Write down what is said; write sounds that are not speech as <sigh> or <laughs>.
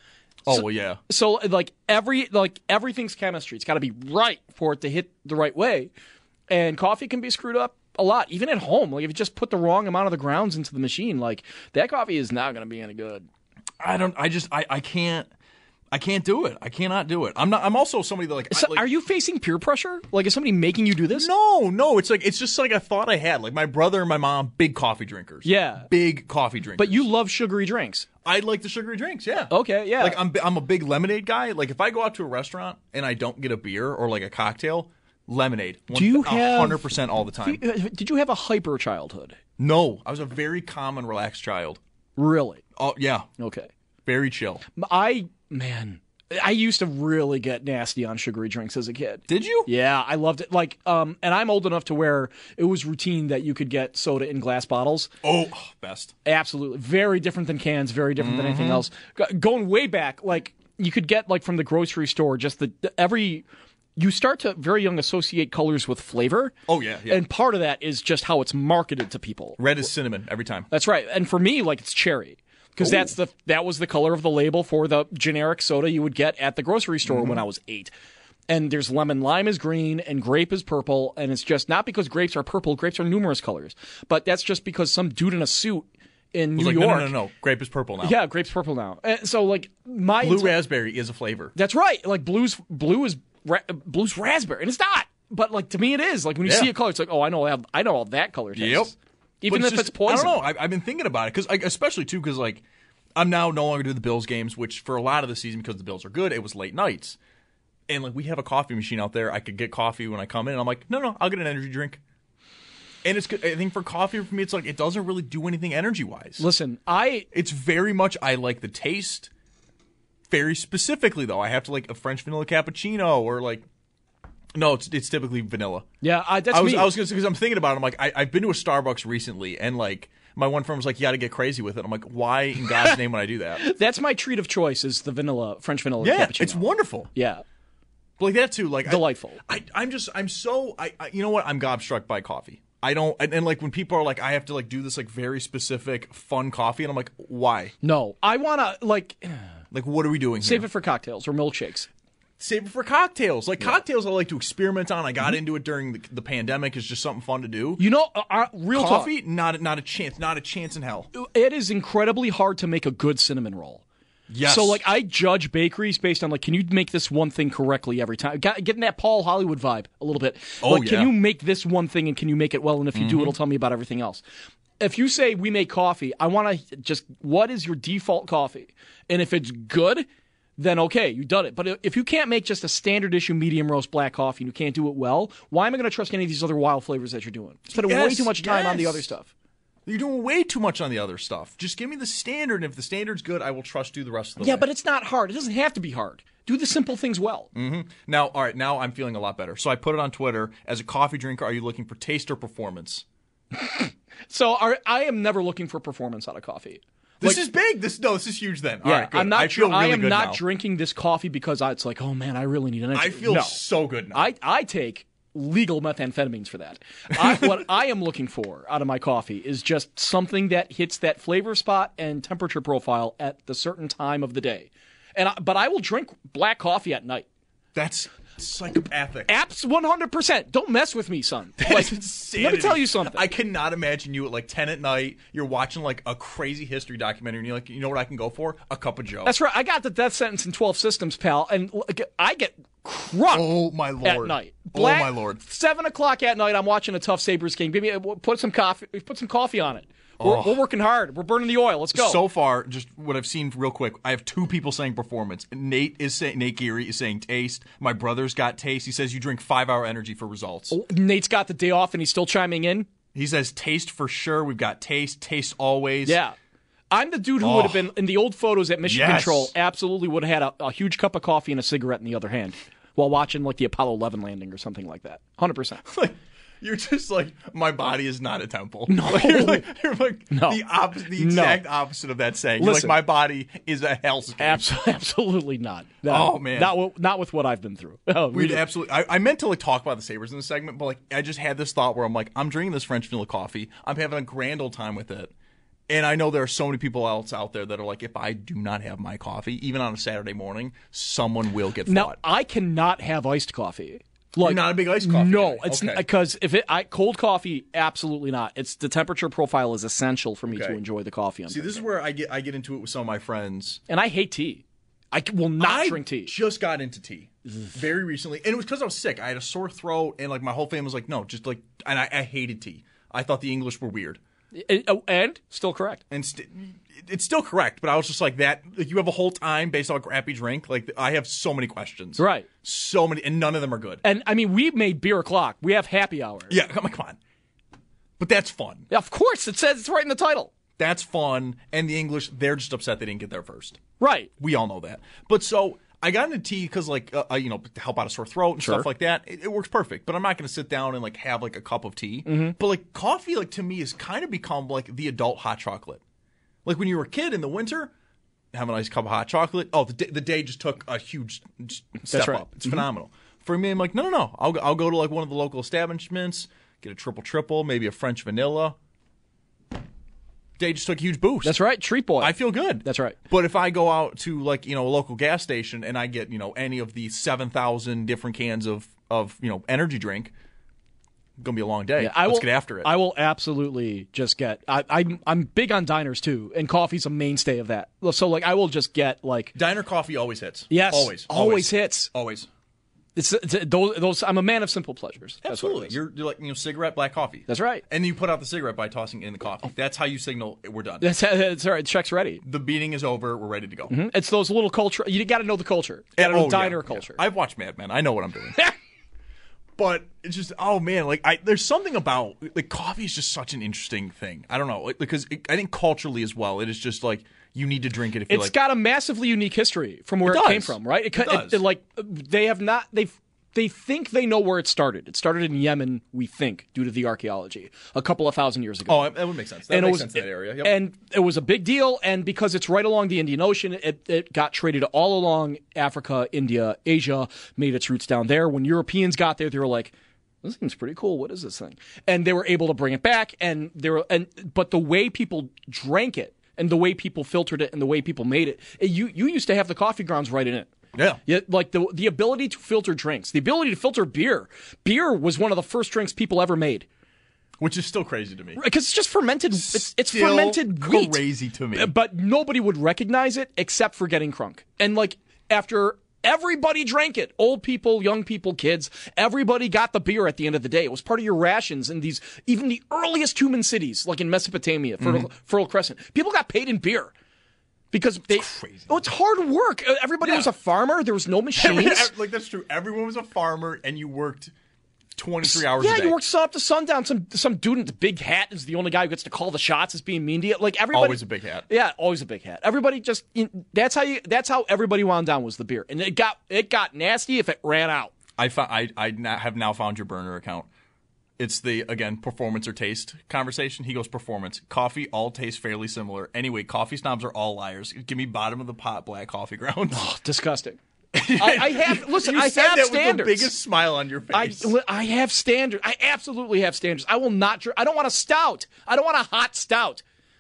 oh well, yeah. So like every like everything's chemistry. It's got to be right for it to hit the right way. And coffee can be screwed up a lot, even at home. Like if you just put the wrong amount of the grounds into the machine, like that coffee is not going to be any good. I don't. I just. I. I can't. I can't do it. I cannot do it. I'm not. I'm also somebody that like. I- So like- are you facing peer pressure? Like is somebody making you do this? No, no. It's like it's just like a thought I had. Like my brother and my mom, big coffee drinkers. Yeah. big coffee drinkers. But you love sugary drinks. I like the sugary drinks. Yeah. Okay, yeah. Like I'm I'm a big lemonade guy. Like if I go out to a restaurant and I don't get a beer or like a cocktail, lemonade. Do you have- hundred percent all the time? Did you have a hyper childhood? No, I was a very calm and relaxed child. Really? Oh yeah, Okay. very chill. I man, I used to really get nasty on sugary drinks as a kid. Did you? Yeah, I loved it. Like, um, and I'm old enough to where it was routine that you could get soda in glass bottles. Oh, best. Absolutely, very different than cans. Very different than Mm-hmm. anything else. Go- Going way back, like you could get like from the grocery store. Just the, the- every you start to very young associate colors with flavor. Oh, yeah, yeah. And part of that is just how it's marketed to people. Red is cinnamon every time. That's right. And for me, like it's cherry because Oh. that's the that was the color of the label for the generic soda you would get at the grocery store Mm-hmm. when I was eight. And there's lemon lime is green and grape is purple, and it's just not because grapes are purple. Grapes are numerous colors, but that's just because some dude in a suit in New It's like, York. no, no, no, no. Grape is purple now. Yeah, grapes purple now. And so like my Blue entire- raspberry is a flavor. that's right. Like blues, blue is ra- blue's raspberry, and it's not. But like to me, it is. Like when you Yeah. see a color, it's like, oh, I know, how- I know all that color tastes. Yep. Even But if just- it's poison. I don't know. I, I've been thinking about it because, like, especially too, because like I'm now no longer doing the Bills games, which for a lot of the season because the Bills are good, it was late nights, and like we have a coffee machine out there. I could get coffee when I come in. I'm like, no, no, I'll get an energy drink. And it's good. I think for coffee for me, it's like it doesn't really do anything energy wise. Listen, I It's very much I like the taste. Very specifically though, I have to like a French vanilla cappuccino or like no, it's it's typically vanilla. yeah, I, that's I was me. I was because I'm thinking about it. I'm like I, I've been to a Starbucks recently and like my one friend was like you got to get crazy with it. I'm like why in <laughs> God's name would I do that? That's my treat of choice is the vanilla French vanilla Yeah, cappuccino. it's wonderful. yeah, But like that too. Like I- Delightful. I, I am just I'm so I, I you know what I'm gobstruck by coffee. I don't and, and like when people are like I have to like do this like very specific fun coffee and I'm like why no, I wanna like like what are we doing here? save it for cocktails or milkshakes. save it for cocktails. Like cocktails, I like to experiment on. I got into it during the, the pandemic. It's just something fun to do. You know, uh, uh, real Coffee, not not a chance, not a chance in hell. talk. It is incredibly hard to make a good cinnamon roll. Yes. So like I judge bakeries based on like can you make this one thing correctly every time? Got, getting that Paul Hollywood vibe a little bit. Oh, like yeah. Mm-hmm. can you make this one thing and can you make it well and if you do it'll tell me about everything else. If you say we make coffee, I want to just what is your default coffee? And if it's good, then okay, you done it. But if you can't make just a standard issue medium roast black coffee and you can't do it well, why am I going to trust any of these other wild flavors that you're doing? Spending way Yes, too much time on the yes. other stuff. You're doing way too much on the other stuff. Just give me the standard, and if the standard's good, I will trust you the rest of the Yeah, way. but it's not hard. It doesn't have to be hard. Do the simple things well. now, all right, now I'm feeling a lot better. So I put it on Twitter as a coffee drinker. Are you looking for taste or performance? So are, I am never looking for performance out of coffee. This is big. This no, this is huge. Then all right, good. I'm not. I feel dr- really I am good not now. drinking this coffee because I, it's like, oh man, I really need an. I energy. feel no. so good now. I I take legal methamphetamines for that. <laughs> I, what I am looking for out of my coffee is just something that hits that flavor spot and temperature profile at the certain time of the day. And I, but I will drink black coffee at night. That's psychopathic. Apps 100%. Don't mess with me, son. Like, That's insanity. let me tell you something. I cannot imagine you at like ten at night. You're watching like a crazy history documentary, and you're like, you know what I can go for? A cup of Joe. That's right. I got the death sentence in 12 systems, pal, and l- I get crunk. Oh, my At lord. night, Oh, Black- my lord. Seven o'clock at night, I'm watching a tough Sabres game. Give me uh, put some coffee. Put some coffee on it. We're, we're working hard. We're burning the oil. Let's go. Oh. So far, just what I've seen real quick. I have two people saying performance. Nate is saying Nate Geary is saying taste. My brother's got taste. He says you drink five hour energy for results. Oh. Nate's got the day off, and he's still chiming in. He says taste for sure. We've got taste. Taste always. Yeah. I'm the dude who would have been in the old photos at Mission Oh. Yes. Control. Absolutely would have had a, a huge cup of coffee and a cigarette in the other hand while watching like the Apollo 11 landing or something like that. <laughs> 100. percent <laughs> Like, you're just like my body is not a temple. No, like, <laughs> you're like, you're like No. the opposite, the No. exact opposite of that saying. You're like Listen. my body is a hellscape. Absolutely, <laughs> absolutely not. No. Oh, man. not wi- not with what I've been through. <laughs> Oh, We'd really. absolutely. I, I meant to like talk about the Sabers in the segment, but like I just had this thought where I'm like, I'm drinking this French vanilla coffee. I'm having a grand old time with it, and I know there are so many people else out there that are like, if I do not have my coffee, even on a Saturday morning, someone will get Now fought. I cannot have iced coffee. Like, not a big iced coffee No, guy. it's Okay. because if it I cold coffee, absolutely not. It's the temperature profile is essential for me to Okay. enjoy the coffee. I'm See, this is drinking. where I get I get into it with some of my friends. and I hate tea. I c- will not I drink tea. Just got into tea very recently, and it was because I was sick. I had a sore throat, and like my whole family was like, no, just like, and I, I hated tea. I thought the English were weird. And- oh, and still correct. and st- it's still correct. But I was just like that. Like you have a whole time based on a crappy drink. Like I have so many questions, Right. So many, and none of them are good. And I mean, we made beer o'clock. We have happy hour. yeah, come on, come on. But that's fun. Of course, it says it's right in the title. That's fun. And the English, they're just upset they didn't get there first. Right. We all know that. But so I got into tea because like uh, uh, you know to help out a sore throat and stuff like that. It, it works perfect, but I'm not going to sit down and like have like a cup of tea. But like coffee, like to me, has kind of become like the adult hot chocolate. Like when you were a kid in the winter, have a nice cup of hot chocolate. Oh, the day, the day just took a huge s- step right. up. It's phenomenal. For me, I'm like, no, no, no. I'll go, I'll go to like one of the local establishments, get a triple triple, maybe a French vanilla. Day just took a huge boost. That's right, treat boy. I feel good. That's right. But if I go out to like you know a local gas station and I get you know any of the seven thousand different cans of of you know energy drink, gonna be a long day. Yeah, I Let's will get after it. I will absolutely just get. I, I'm I'm big on diners too, and coffee's a mainstay of that. So like, I will just get like Diner coffee always hits. yes, always, always hits. always. It's, it's those, those. I'm a man of simple pleasures. That's what it Absolutely. is. You're, you're like, you know, cigarette, black coffee. That's right. Oh. And you put out the cigarette by tossing it in the coffee. That's how you signal we're done. <laughs> That's, that's all right. Check's ready. the beating is over. We're ready to go. It's those little culture. You got to know the culture. You got to Oh, know yeah, diner yeah. culture. I've watched Mad Men. I know what I'm <laughs> doing. but it's just, oh man, like I, there's something about like coffee is just such an interesting thing. I don't know, like, because it, I think culturally as well, it is just like you need to drink it if you It's like. got a massively unique history from where It it, came does. from, right? It co- does. like they have not they they think they know where it started. It started in Yemen, we think, due to the archaeology a couple of thousand years ago. oh, that would make sense. That and it makes was sense in that area. Yep. and it was a big deal. And because it's right along the Indian Ocean, it, it got traded all along Africa, India, Asia, made its roots down there. When Europeans got there, they were like, "This thing's pretty cool. What is this thing?" And they were able to bring it back. And they were and but the way people drank it and the way people filtered it and the way people made it, it- you you used to have the coffee grounds right in it. Yeah. Yeah, like the the ability to filter drinks, the ability to filter beer. Beer was one of the first drinks people ever made which is still crazy to me. because it's just fermented. It's, it's Still fermented wheat. crazy to me. Uh, But nobody would recognize it except for getting crunk. And like after everybody drank it, old people, young people, kids, everybody got the beer at the end of the day. It was part of your rations in these even the earliest human cities, like in Mesopotamia, Fertile, Mm-hmm. Fertile Crescent. People got paid in beer. Because they, oh, it's hard work. Uh, Everybody was a farmer. There was <laughs> no <laughs> machines. like that's true. Everyone was a farmer, and you worked 23 hours. Yeah, a day. you work sun up to sundown. Some some dude in the big hat is the only guy who gets to call the shots. Is being mean to you. Like everybody, Always a big hat. Yeah, always a big hat. Everybody just you- that's how you that's how everybody wound down was the beer, and it got it got nasty if it ran out. I found I I na- have now found your burner account. It's the again performance or taste conversation. He goes performance. Coffee all tastes fairly similar. Anyway, coffee snobs are all liars. Give me bottom of the pot black coffee grounds. <laughs> Disgusting. I, I <laughs> have listen. Oh, you I said have that standards. with the biggest smile on your I, face. I have standards. I absolutely have standards. I will not. dr- I don't want a stout. I don't want a hot stout.